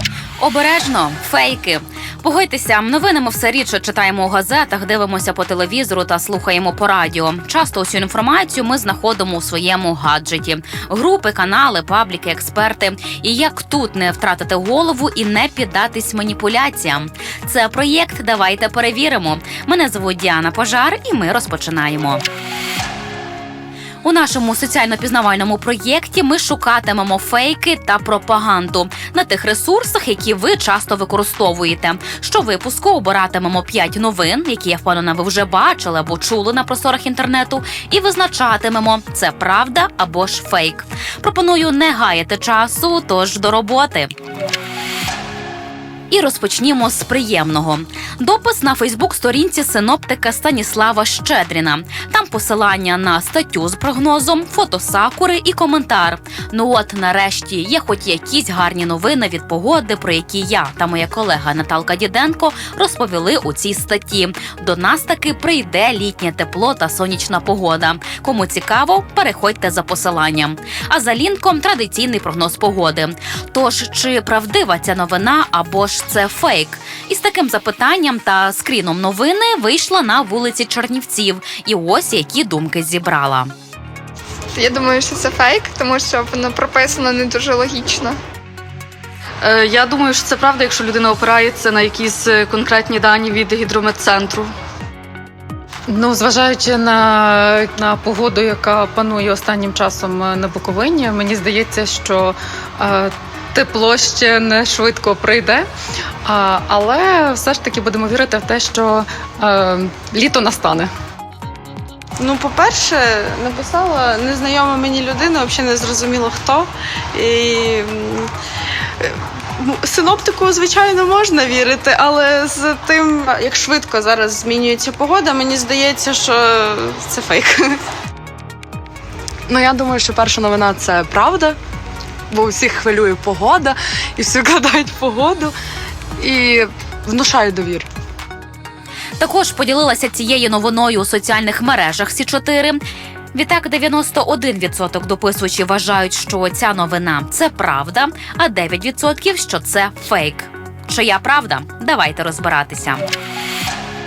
Обережно, фейки. Погодьтеся, новини ми все рідше читаємо у газетах, дивимося по телевізору та слухаємо по радіо. Часто усю інформацію ми знаходимо у своєму гаджеті. Групи, канали, пабліки, експерти. І як тут не втратити голову і не піддатись маніпуляціям? Це проєкт Давайте перевіримо. Мене звуть Діана Пожар, і ми розпочинаємо. У нашому соціально-пізнавальному проєкті ми шукатимемо фейки та пропаганду на тих ресурсах, які ви часто використовуєте. Щовипуску обиратимемо 5 новин, які я впевнена, ви вже бачили або чули на просторах інтернету, і визначатимемо, це правда або ж фейк. Пропоную не гаяти часу, тож до роботи. І розпочнімо з приємного. Допис на Фейсбук-сторінці синоптика Станіслава Щедріна. Там посилання на статтю з прогнозом, фото сакури і коментар. Ну от нарешті є хоч якісь гарні новини від погоди, про які я та моя колега Наталка Діденко розповіли у цій статті. До нас таки прийде літнє тепло та сонячна погода. Кому цікаво, переходьте за посиланням. А за лінком традиційний прогноз погоди. Тож чи правдива ця новина або ж це фейк? Із таким запитанням та скріном новини вийшла на вулиці Чернівців. І ось які думки зібрала. Я думаю, що це фейк, тому що воно прописано не дуже логічно. Е, Я думаю, що це правда, якщо людина опирається на якісь е, конкретні дані від гідрометцентру. Ну, зважаючи на, на погоду, яка панує останнім часом е, на Буковині, мені здається, що е, тепло ще не швидко прийде. Але все ж таки будемо вірити в те, що е, літо настане. Ну, по-перше, написала незнайома мені людина, взагалі не зрозуміло хто. І е, синоптику, звичайно, можна вірити, але з тим, як швидко зараз змінюється погода, мені здається, що це фейк. Ну, я думаю, що перша новина це правда, бо усіх хвилює погода, і всі гадають погоду і внушають довір. Також поділилася цією новиною у соціальних мережах Сі 4 Відтак, 91% дописувачів вважають, що ця новина це правда, а 9% що це фейк. Чия правда? Давайте розбиратися.